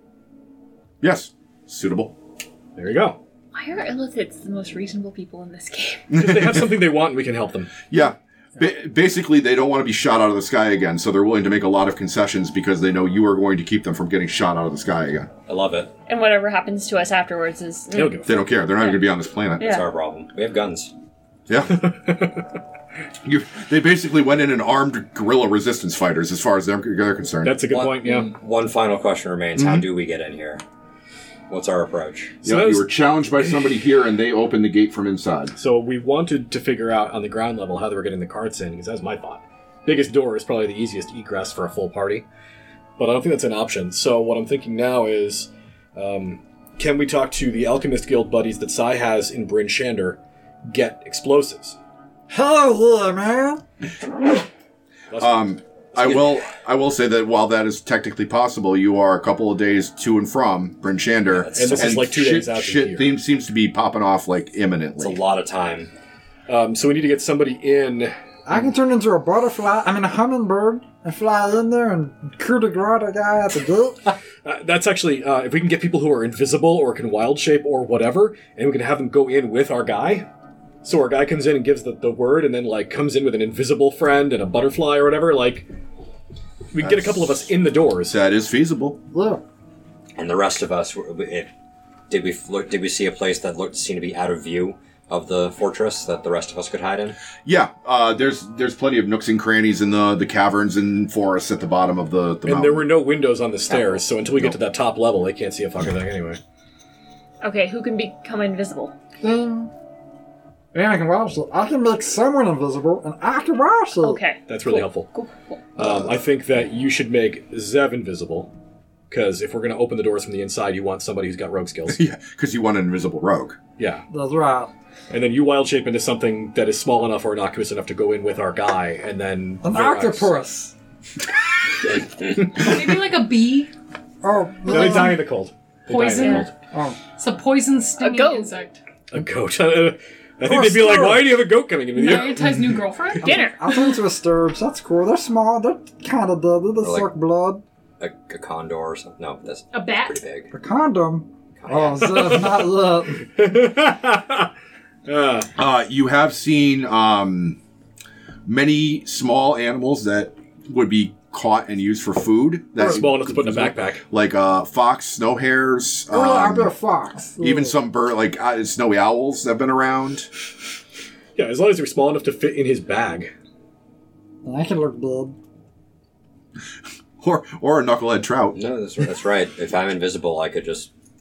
Yes, suitable. There you go. Why are Illithids the most reasonable people in this game? 'Cause they have something they want, and we can help them. Yeah. Ba- basically, they don't want to be shot out of the sky again, so they're willing to make a lot of concessions because they know you are going to keep them from getting shot out of the sky again. I love it. And whatever happens to us afterwards is. They don't give a They don't care. They're not even going to be on this planet. That's Yeah. our problem. We have guns. Yeah. you, they basically went in and armed guerrilla resistance fighters, as far as they're, they're concerned. That's a good One- point. Yeah. mm, Mm-hmm. One final question remains: How do we get in here? What's our approach? Yeah, So you were challenged by somebody here, and they opened the gate from inside. So we wanted to figure out on the ground level how they were getting the carts in, because that was my thought. Biggest door is probably the easiest egress for a full party, but I don't think that's an option. So what I'm thinking now is, um, can we talk to the alchemist guild buddies that Sai has in Bryn Shander, get explosives? Hello there, man. Um, I will. I will say that while that is technically possible, you are a couple of days to and from Bryn Shander, And this is like two shit, days out of Shit here. theme seems to be popping off like It's a imminently. lot of time. Um, so we need to get somebody in. I can turn into a butterfly. I mean, a hummingbird, and fly in there and coup de grace the guy at the gate. Uh, that's actually uh, if we can get people who are invisible or can wild shape or whatever, and we can have them go in with our guy. So our guy comes in and gives the, the word, and then like comes in with an invisible friend and a butterfly or whatever. Like we can get a couple of us in the doors. That is feasible. Look, And the rest of us, w- w- it, did we f- look, did we see a place that looked seemed to be out of view of the fortress that the rest of us could hide in? Yeah, uh, there's there's plenty of nooks and crannies in the the caverns and forests at the bottom of the. the And mountain. there were no windows on the stairs, so until we get to that top level, they can't see a fucking thing anyway. Okay, who can become invisible? ding. And I can watch it. I can make someone invisible, and I can watch it. Okay. That's really helpful. Cool, cool, cool. Um, I think that you should make Zev invisible, because if we're gonna open the doors from the inside, you want somebody who's got rogue skills. yeah, because you want an invisible rogue. yeah. That's right. And then you wild shape into something that is small enough or innocuous enough to go in with our guy, and then An their eyes- octopus. Maybe like a bee. Oh, No, they um, die in the cold. They die in the Poison. cold. oh. It's a poison stinging goat. insect. A goat. I think Or a they'd be like, squirrel. "Why do you have a goat coming in with you?" Magnetized new girlfriend? Dinner! I turn into a sturge. That's cool. They're small. They're kind of deadly. They like- suck blood. A, a condor or something? No, that's A bat? pretty big. The condom. Oh, Zev, not Um, yet. Uh, Uh, you have seen um, many small animals that would be caught and used for food. That's small enough to put in a backpack. Like uh, fox, snow hares. Oh, yeah, um, I'm a fox. Even Yeah. some bird, like uh, snowy owls, have been around. Yeah, as long as you're small enough to fit in his bag. And I can look dead. Or, or a knucklehead trout. No, that's, that's right. If I'm invisible, I could just